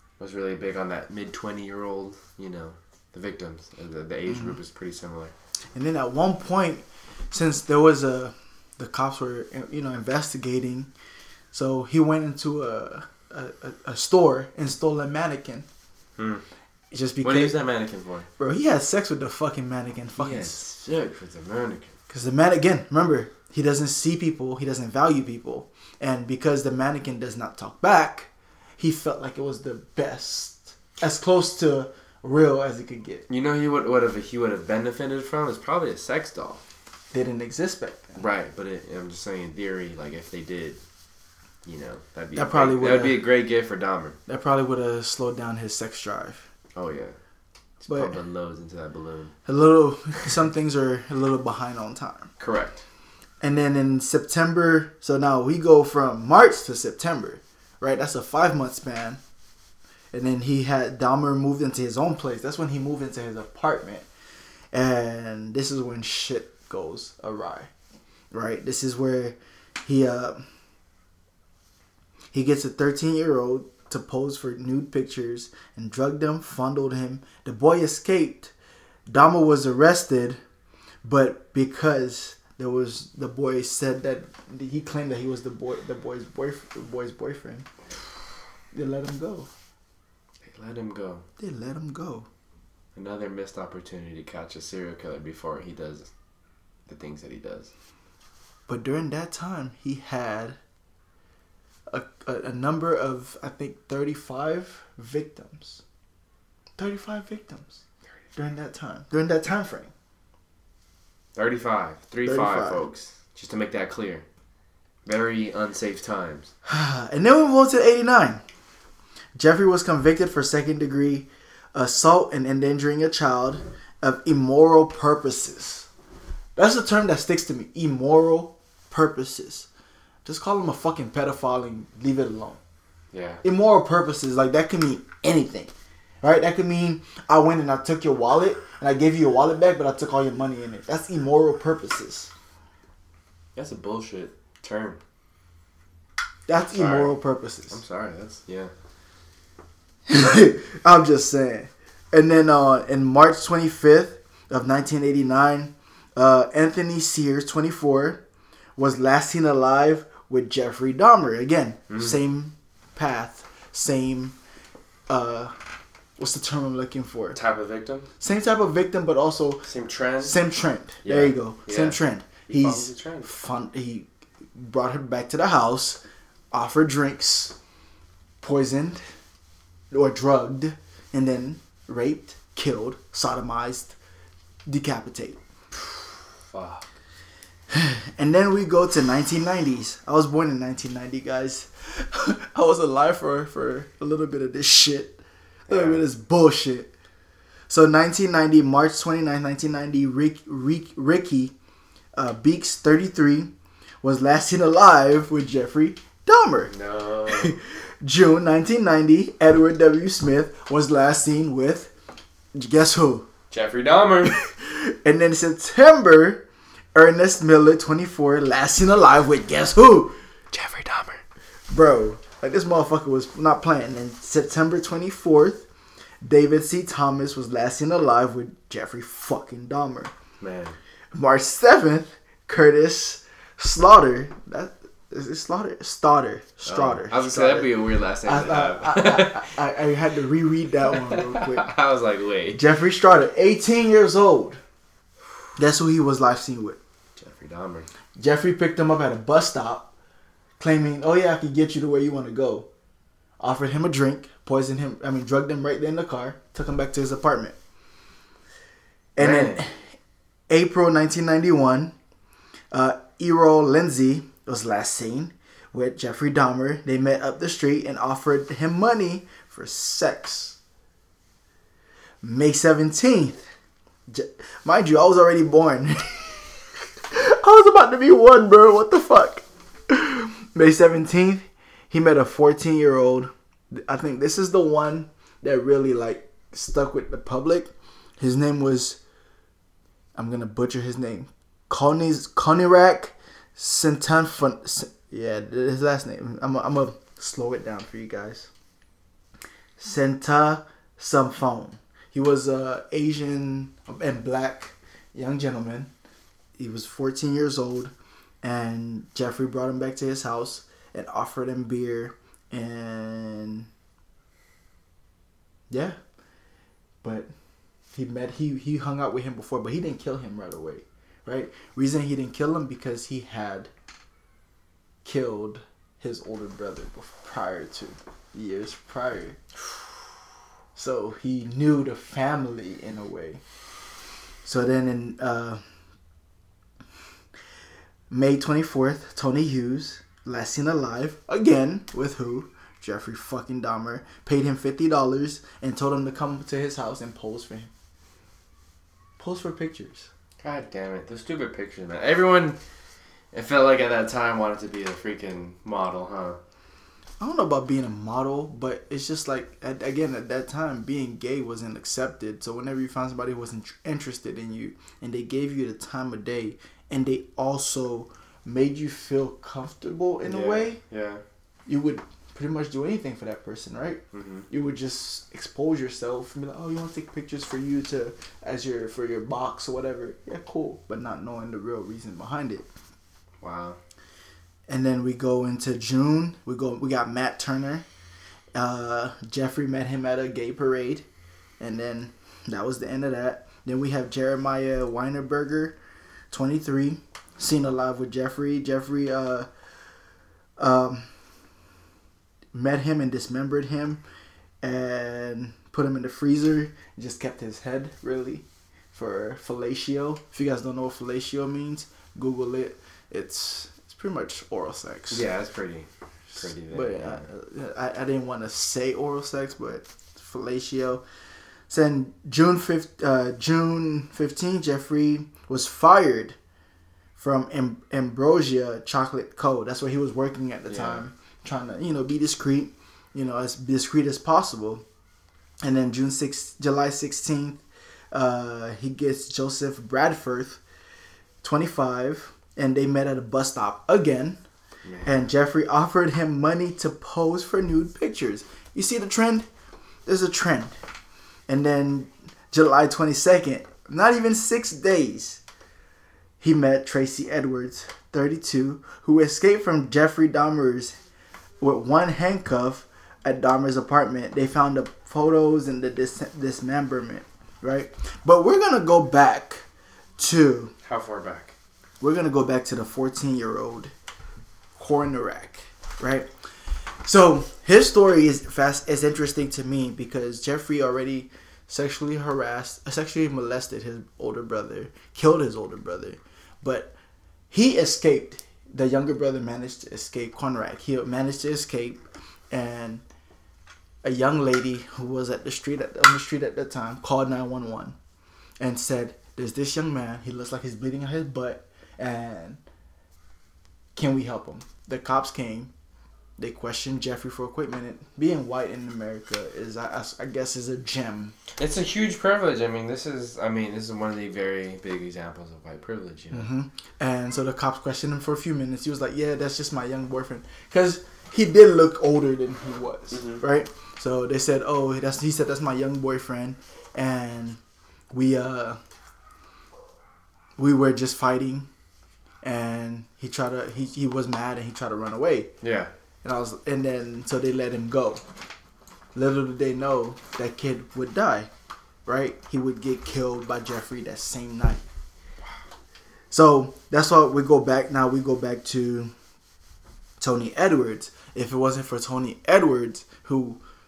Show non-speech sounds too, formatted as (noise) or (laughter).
was really big on that mid twenty year old. You know, the victims. Uh, The, the age group is pretty similar. And then at one point, since there was a, the cops were you know investigating, so he went into a a, a- store and stole a mannequin. Hmm. Just because. do you that mannequin for? bro, he had sex with the fucking mannequin. Fucking, sick with the mannequin. because the man again, remember, he doesn't see people, he doesn't value people, and because the mannequin does not talk back, he felt like it was the best, as close to real as it could get. You know, he would what have he would have benefited from is probably a sex doll. They didn't exist back then. Right, but it, I'm just saying in theory, like if they did, you know, that'd be That probably great, that would be a great gift for Dahmer. That probably would have slowed down his sex drive. Oh yeah, just But- pumping loads into that balloon. a little some things are a little behind on time Correct. and then in september so now we go from march to september right? That's a five month span. And then he had Dahmer moved into his own place. That's when he moved into his apartment. And this is when shit goes awry right? This is where he uh he gets a 13 year old to pose for nude pictures and drugged him, fondled him. The boy escaped. Dahmer was arrested, but because there was the boy said that he claimed that he was the boy the boy's boy the boy's boyfriend. They let him go. They let him go. They let him go. Another missed opportunity to catch a serial killer before he does the things that he does. But during that time, he had a, a, a number of, I think, 35 victims. 35 victims during that time. During that time frame. 35. 3 5, 35. folks. Just to make that clear. Very unsafe times. (sighs) and then we move on to 89. Jeffrey was convicted for second degree assault and endangering a child of immoral purposes. That's a term that sticks to me. Immoral purposes. Just call him a fucking pedophile and leave it alone. Yeah. Immoral purposes, like that could mean anything. Right? That could mean I went and I took your wallet and I gave you your wallet back, but I took all your money in it. That's immoral purposes. That's a bullshit term. That's Sorry. immoral I'm sorry. That's, yeah. (laughs) I'm just saying. And then uh, in March 25th of 1989, uh, Anthony Sears, 24, was last seen alive with Jeffrey Dahmer. Again, same path, same. Uh, what's the term I'm looking for? Type of victim? Same type of victim, but also Same trend? same trend. Yeah. There you go. Same trend. He He's trend. fun. He brought her back to the house, offered drinks, poisoned or drugged, and then raped, killed, sodomized, decapitated. Fuck. (sighs) And then we go to 1990s. I was born in 1990, guys. (laughs) I was alive for for a little bit of this shit, a little Yeah. bit of this bullshit. So 1990, March 29, 1990, Rick, Rick, Ricky uh, Beeks, 33, was last seen alive with Jeffrey Dahmer. No. (laughs) June 1990, Edward W. Smith was last seen with guess who? Jeffrey Dahmer. (laughs) And then September, Ernest Miller, 24, last seen alive with guess who? Jeffrey Dahmer. bro, like this motherfucker was not playing. And September 24th, David C. Thomas was last seen alive with Jeffrey fucking Dahmer. Man. March 7th, Curtis Slaughter. That is it Slaughter? Staughter. Staughter. Oh, I was say that'd be a weird last name I, to have. I, I, I, I had to reread that one real (laughs) quick. I was like, wait. Jeffrey Straughter, 18 years old. That's who he was last seen with. Jeffrey Dahmer. Jeffrey picked him up at a bus stop, claiming, "Oh yeah, I can get you to where you want to go." Offered him a drink, poisoned him. I mean, drugged him right there in the car. Took him back to his apartment. And Man. then April 1991, uh, Errol Lindsey was last seen with Jeffrey Dahmer. They met up the street and offered him money for sex. May 17th, Je- mind you, I was already born. (laughs) I was about to be one, bro. What the fuck? May 17th, he met a 14 year old. I think this is the one that really like stuck with the public. His name was, I'm gonna butcher his name, Conis Konerak Centanfon. Yeah, his last name. I'm I'm gonna slow it down for you guys. Senta Samphone. He was a Asian and black young gentleman. He was 14 years old, and Jeffrey brought him back to his house and offered him beer and yeah, but he met he he hung out with him before, but he didn't kill him right away, right? Reason he didn't kill him because he had killed his older brother bef- prior to years prior. So he knew the family in a way. So then in uh, May 24th, Tony Hughes, last seen alive, again with who? Jeffrey fucking Dahmer, paid him $50 and told him to come to his house and pose for him. Pose for pictures. God damn it. Those stupid pictures, man. Everyone, it felt like at that time, wanted to be a freaking model, huh? I don't know about being a model, but it's just like at, again at that time being gay wasn't accepted. So whenever you found somebody who wasn't interested in you and they gave you the time of day and they also made you feel comfortable in Yeah, a way, Yeah. you would pretty much do anything for that person, right? Mm-hmm. You would just expose yourself and be like, "Oh, you want to take pictures for you to as your for your box or whatever." Yeah, cool, but not knowing the real reason behind it. Wow. And then we go into June. We go. We got Matt Turner. Uh, Jeffrey met him at a gay parade, and then that was the end of that. Then we have Jeremiah Weinerberger, twenty three, seen alive with Jeffrey. Jeffrey uh, um, met him and dismembered him, and put him in the freezer. Just kept his head really for fellatio. If you guys don't know what fellatio means, Google it. It's it's pretty much oral sex. Yeah, that's pretty, pretty. But yeah. uh, I, I didn't want to say oral sex, but fellatio. Then June fifth, uh, June 15, Jeffrey was fired from Am- Ambrosia Chocolate Co. That's where he was working at the Yeah. time, trying to you know be discreet, you know as discreet as possible. And then June 6, July 16th, uh, he gets Joseph Bradford, 25, and they met at a bus stop again Man. and Jeffrey offered him money to pose for nude pictures. You see the trend? There's a trend. And then July 22nd, not even six days, he met Tracy Edwards, 32, who escaped from Jeffrey Dahmer's with one handcuff at Dahmer's apartment. They found the photos and the dis- dismemberment, right? But we're gonna go back to How far back? we're gonna go back to the 14 year old Hornarak, right? So his story is fast is interesting to me because Jeffrey already sexually harassed, uh, sexually molested his older brother, killed his older brother, but he escaped. The younger brother managed to escape Conrad. He managed to escape, and a young lady who was at the street at, on the street at the time called 911 and said, "There's this young man. He looks like he's bleeding on his butt, and can we help him?" The cops came, they questioned Jeffrey for a quick minute. Being white in America is, I, I- I guess, is a gem. It's a huge privilege. I mean, this is. I mean, this is one of the very big examples of white privilege. You know. hmm And so the cops questioned him for a few minutes. He was like, "Yeah, that's just my young boyfriend," because he did look older than he was, Mhm. right? So they said, "Oh, that's," he said, "That's my young boyfriend," and we uh we were just fighting, and he tried to he he was mad and he tried to run away. Yeah. And I was, and then so they let him go. Little did they know that kid would die, right? He would get killed by Jeffrey that same night. So that's why we go back now. We go back to Tony Edwards. If it wasn't for Tony Edwards, who